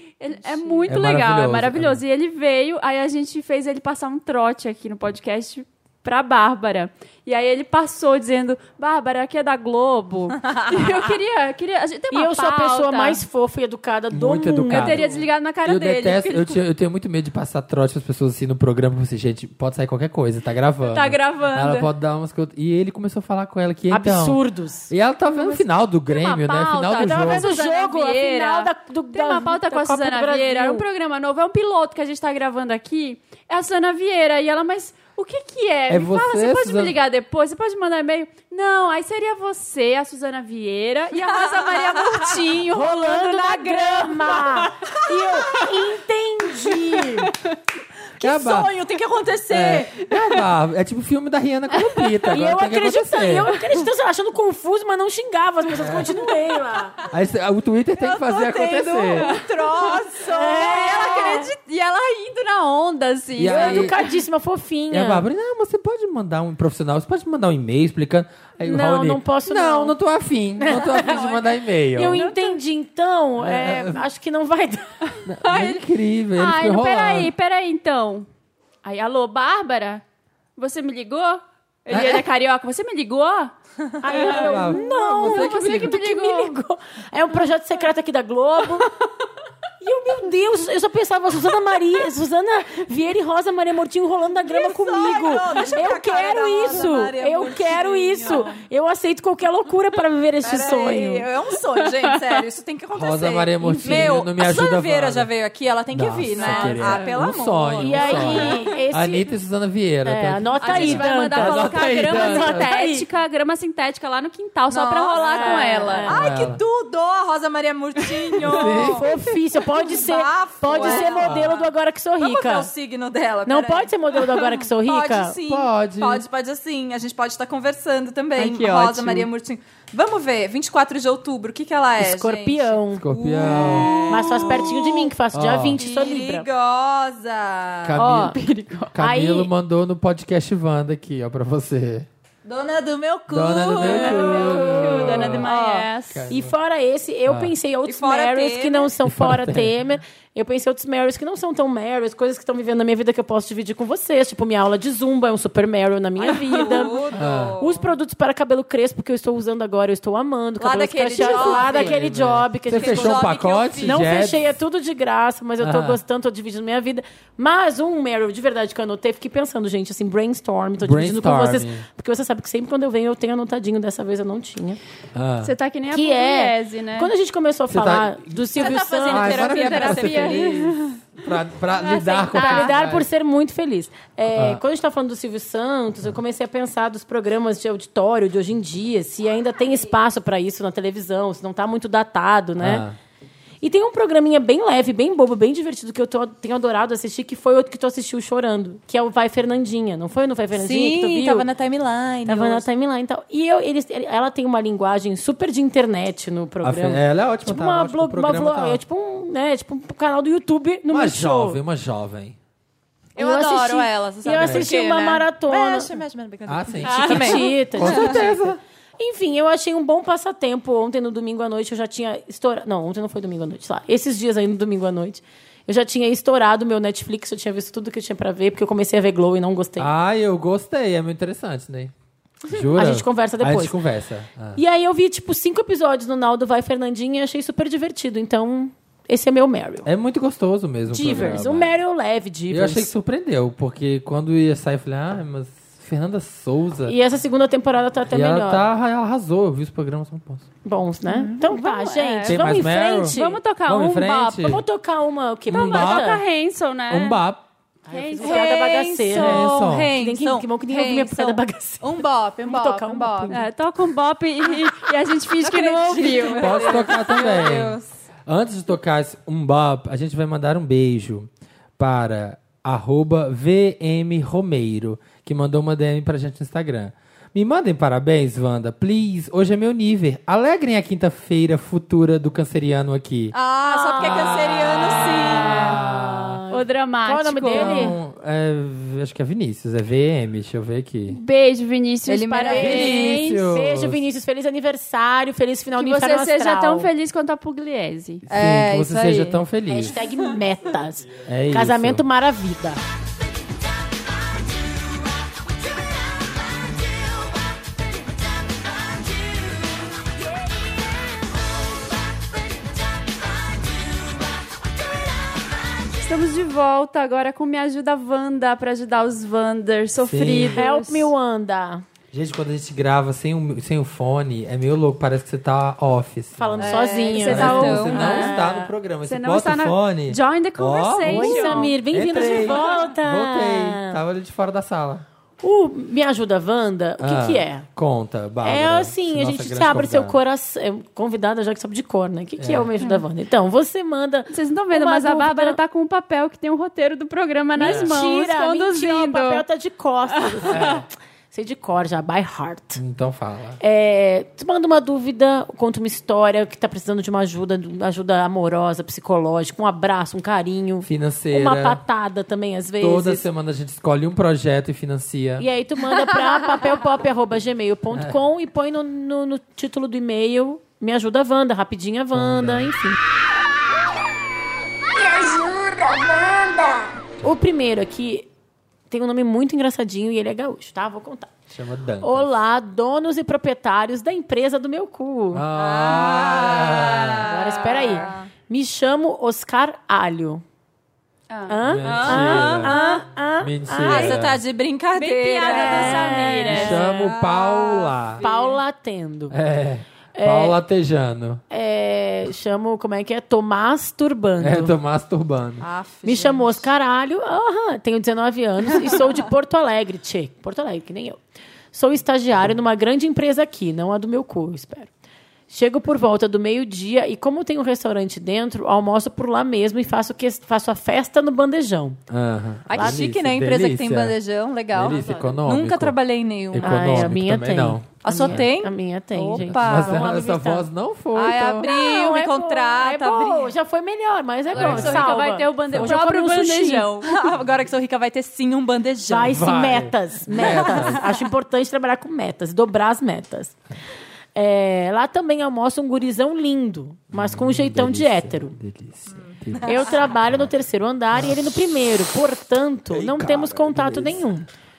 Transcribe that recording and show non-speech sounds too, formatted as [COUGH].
Ele- é muito É legal, é maravilhoso, maravilhoso. E ele veio, aí a gente fez ele passar um trote aqui no podcast pra Bárbara. E aí ele passou dizendo: Bárbara, aqui é da [LAUGHS] Globo. e eu queria. queria a gente tem E uma eu sou a pauta. pessoa mais fofa e educada do Muito mundo. educada. Eu teria desligado na cara eu dele. detesto, [LAUGHS] porque ele eu, tinha- eu tenho muito medo de passar trote as pessoas assim no programa, como assim, gente, pode sair qualquer coisa, tá gravando. Tá gravando. Ela pode dar umas. coisas- E ele começou a falar com ela que então. Absurdos. E ela tá vendo o final do Grêmio, né? pauta, Final do tá Tava jogo. vendo o Suzana jogo, a Vieira. final da, do, Tem da, uma pauta com da a Copa Suzana do Brasil. Vieira. É um programa novo, é um piloto que a gente tá gravando aqui. É a Suzana Vieira. E ela, mas o que que é? É me fala, você, você pode Suzana? me ligar depois? Você pode mandar e-mail? Não, aí seria você, a Suzana Vieira e a Rosa Maria Murtinho Rolando na grama! e eu [LAUGHS] entendi! Que é a Bárbara. Sonho, tem que acontecer. É, é, a Bárbara. É tipo o filme da Rihanna com o Pita. [LAUGHS] E Agora eu tem que acreditando, acontecer. É. eu acreditando, achando confuso, mas não xingava, as pessoas continuei lá. Aí cê- o Twitter tem que fazer Tô tendo acontecer. um E troço. ela acredita- E ela indo na onda, assim. [LAUGHS] E É, Eu aí- educadíssima, E a fofinha. Bárbara, não, você pode mandar um profissional, você pode mandar um e-mail explicando. Aí o Não, Raoni, não posso, Não, não. não tô afim. Não tô afim de mandar e-mail. eu entendi, então, é, acho que não vai dar. É incrível, ele Ai, ficou não, enrolando. peraí, peraí, então. Aí, alô, Bárbara? Você me ligou? Ele, ele é carioca. Você me ligou? Aí eu, Bárbara, não, Ah, você você, que me que, ligou. me ligou. É um projeto secreto aqui da Globo. E eu, meu Deus, eu só pensava, Suzana Maria, Suzana Vieira e Rosa Maria Mortinho rolando na grama comigo. sonho! Deixa pra Eu cara da quero Rosa isso, Maria eu Murtinho. quero isso. Eu aceito qualquer loucura para viver este Peraí, sonho. É um sonho, gente, sério. Isso tem que acontecer. Rosa Maria Murtinho, Meu, não me a ajuda, Suzana Vieira Wanda. já veio aqui, ela tem que Nossa, vir, né? querida. Ah, pelo um amor. Sonho, E um aí, sonho. esse- Anitta e Suzana Vieira. É, tá aqui. anota A aí, gente vai mandar Dantas. colocar aí, grama Dantas. sintética, grama sintética lá no quintal, só pra Nossa. Ah, rolar com É. ela. Ai, Ela. que tudo! Ó, Rosa Maria Murtinho! Fofíssima, pode ser, bafo, pode é. ser modelo do Agora que Sou Vamos ver Rica. o signo dela. Não peraí. pode ser modelo do Agora que Sou Rica? Pode sim. Pode. Pode, pode assim. A gente pode estar conversando Ai, também. que Rosa ótimo. Maria Murtinho. Vamos ver, 24 de outubro, o que, que ela é? Escorpião. Escorpião. Mas faz pertinho de mim, que faço dia Ó. 20, Gente? sou Libra. Perigosa! Ó, Camilo, Camilo Aí- mandou no podcast Wanda aqui, ó, pra você. Dona do meu cu! Dona do meu cu. Dona de Maies. e fora esse, Ah. eu pensei outros E fora Marys Temer. que não são fora Temer. Eu pensei outros Marys que não são tão Marys, coisas que estão vivendo na minha vida que eu posso dividir com vocês. Tipo, minha aula de Zumba é um super Mary na minha vida. Tudo. Ah. Os produtos para cabelo crespo que eu estou usando agora, eu estou amando. Lá Cabelos daquele cacheados, job. Lá daquele job. Que a né? Você gente fechou job um que eu pacote? fiz. Não Jets? fechei, é tudo de graça, mas eu tô Aham. gostando, tô dividindo minha vida. Mas um Meryl de verdade que eu anotei, fiquei pensando, gente, assim, brainstorm, tô dividindo com Brainstorm. vocês. Porque você sabe que sempre quando eu venho eu tenho anotadinho, dessa vez eu não tinha. Ah. Você tá que nem a que é. Pugliese, né? Quando a gente começou a Você tá- falar do Silvio tá fazendo Santos. Ai, terapia, maravilha Ah, pra ser terapia. feliz. Pra, pra lidar com a Pra lidar felicidade. por ser muito feliz. É, Ah. Quando a gente tá falando do Silvio Santos, eu comecei a pensar dos programas de auditório de hoje em dia, se ainda tem espaço para isso na televisão, se não tá muito datado, Ah. né? E tem um programinha bem leve, bem bobo, bem divertido que eu tô- tenho adorado assistir, que foi outro que tu assistiu chorando, que é o Vai Fernandinha. Não foi no Vai Fernandinha que tu viu? Sim, tava na timeline. Tava na hoje. timeline e tal. E eu, eles, ela tem uma linguagem super de internet Ah, no a fe- programa. Ela é ótima, Tipo tá? uma, Ótimo blog, uma programa, vlog, tá é ótimo. tipo um, né, tipo um canal do YouTube no Uma Multishow. jovem, uma jovem. Eu adoro ela, você E sabe eu por assisti quê, uma né? maratona. Mexe, mexe, mexe, brincadeira. Ah, sim. Chiquitita. Com gente. certeza. Enfim, eu achei um bom passatempo. Ontem, no domingo à noite, eu já tinha estourado. Não, ontem não foi domingo à noite, sei lá. Esses dias aí no domingo à noite. Eu já tinha estourado meu Netflix, eu tinha visto tudo que eu tinha pra ver, porque eu comecei a ver Glow e não gostei. Ah, eu gostei. É muito interessante, né? Jura? A gente conversa A depois. gente conversa. Ah. E aí eu vi, tipo, cinco episódios no Naldo Vai Fernandinha e achei super divertido. Então, esse é meu Meryl. É muito gostoso mesmo. o Divers. Um programa. Meryl leve, Divers. Eu achei que surpreendeu, porque quando ia sair, eu falei, ah, mas Fernanda Souza. E essa segunda temporada tá até E melhor. ela, tá, ela arrasou, eu vi os programas, não posso. Bons, né? Então tá, Hum, Vamos- é. gente. Tem vamos mais em Meryl? frente. Vamos tocar Vamos em um bop. frente? Vamos tocar uma o quê? Não, Uma mas bata? Toca Hanson, É? né? Um bap. Ai, eu fiz um Hanson. piada bagaceira. Hanson. Que nem que- que bom que nem ouvi minha piada bagaceira. Um bop, um Vamos bop, tocar um um bop. pouquinho. É, toca um bop e, e- e a gente finge que não ouviu. Posso tocar também. Deus. Antes de tocar esse um bop, a gente vai mandar um beijo para arroba VM Romeiro, que mandou uma DM pra gente no Instagram. Me mandem parabéns, Wanda. Please, hoje é meu nível. Alegrem a quinta-feira futura do canceriano aqui. Ah, só porque é canceriano, sim. O dramático. Qual é o nome dele? Então, é, acho que é Vinícius, é VM, deixa eu ver aqui. Beijo, Vinícius. Ele parabéns. merece. Vinícius. Beijo, Vinícius. Feliz aniversário. Feliz final Que do inferno você seja um astral. tão feliz quanto a Pugliese. Sim, É, que você isso seja aí. tão feliz. Hashtag metas. É isso. Casamento Maravida. Give it up. Estamos de volta agora com Me Ajuda Wanda pra ajudar os Wanders sofridos. Help me, Wanda. Gente, quando a gente grava sem o, sem o fone, é meio louco. Parece que você tá off. assim. Falando É, você sozinha. Parece tá né? que um- você não é. está no programa. Você, Você não bota está o na- fone. Join Ó, the conversation. Oi, Samir. Bem-vindo de Entrei. volta. Voltei. Tava ali de fora da sala. O Me Ajuda Wanda, o Ah, que, que é? Conta, Bárbara. É assim, a nossa gente grande se abre seu convidada. coração. é, Convidada já que sabe de cor, né? O que, que é. o Me Ajuda Wanda? Então, você manda. Vocês não estão vendo, Uma mas a dúvida- Bárbara tá com um papel que tem um roteiro do programa nas mãos, Mentira, mentira, um conduzindo. o papel tá de costas. Sei de cor já, by heart. Então fala. É, tu manda uma dúvida, conta uma história que tá precisando de uma ajuda, de uma ajuda amorosa, psicológica, um abraço, um carinho, Financeira. uma patada também às vezes. Toda semana a gente escolhe um projeto e financia. E é- aí tu manda pra papelpop.gmail.com e põe no, no- no título do e-mail Me ajuda a Wanda, rapidinho a Wanda, enfim. Me ajuda, Wanda! O primeiro aqui tem um nome muito engraçadinho e ele é gaúcho, tá? Vou contar. Chama Dantas. Olá, donos e proprietários da empresa do meu cu. Ah! Agora, espera aí. Me chamo Oscar Alho. Hã? Mentira. Mentira. Ah, você tá de brincadeira. Bem piada da Me Samira. chamo Paula. Paula Atendo. É. Paula Tejano. É, chamo, como é que é? Tomás Turbando. É, tô masturbando. Aff, Me gente. chamou os caralho. Aham, tenho 19 anos e sou de Porto Alegre, tchê. Porto Alegre, que nem eu. Sou estagiário numa grande empresa aqui, não a do meu cu, espero. Chego por volta do meio-dia e, como tem um restaurante dentro, almoço por lá mesmo e faço, que, faço a festa no bandejão. Aham. Ai, que chique, né? Empresa que tem bandejão, legal. Delícia, econômico. Nunca trabalhei em nenhum. Econômico. a minha também tem. não. Ah, só minha- tem? A minha tem, Opa. gente. Mas Vamos lá Mas essa visitar. voz não foi. Ai, então. abriu, me contrata. boa, é boa, abriu. já foi melhor, mas é Agora bom. que Sou Rica salva. vai ter o bande- Hoje eu próprio comi um sushi. bandejão. [LAUGHS] Agora que sou rica, vai ter sim um bandejão. Vai sim, Vai. metas. Metas. Acho importante trabalhar com metas, dobrar as metas. É, lá também almoça um gurizão lindo, mas com um jeitão de Hum, Delícia, hétero. Delícia. Eu trabalho no terceiro andar e ele no primeiro, portanto, não temos contato nenhum.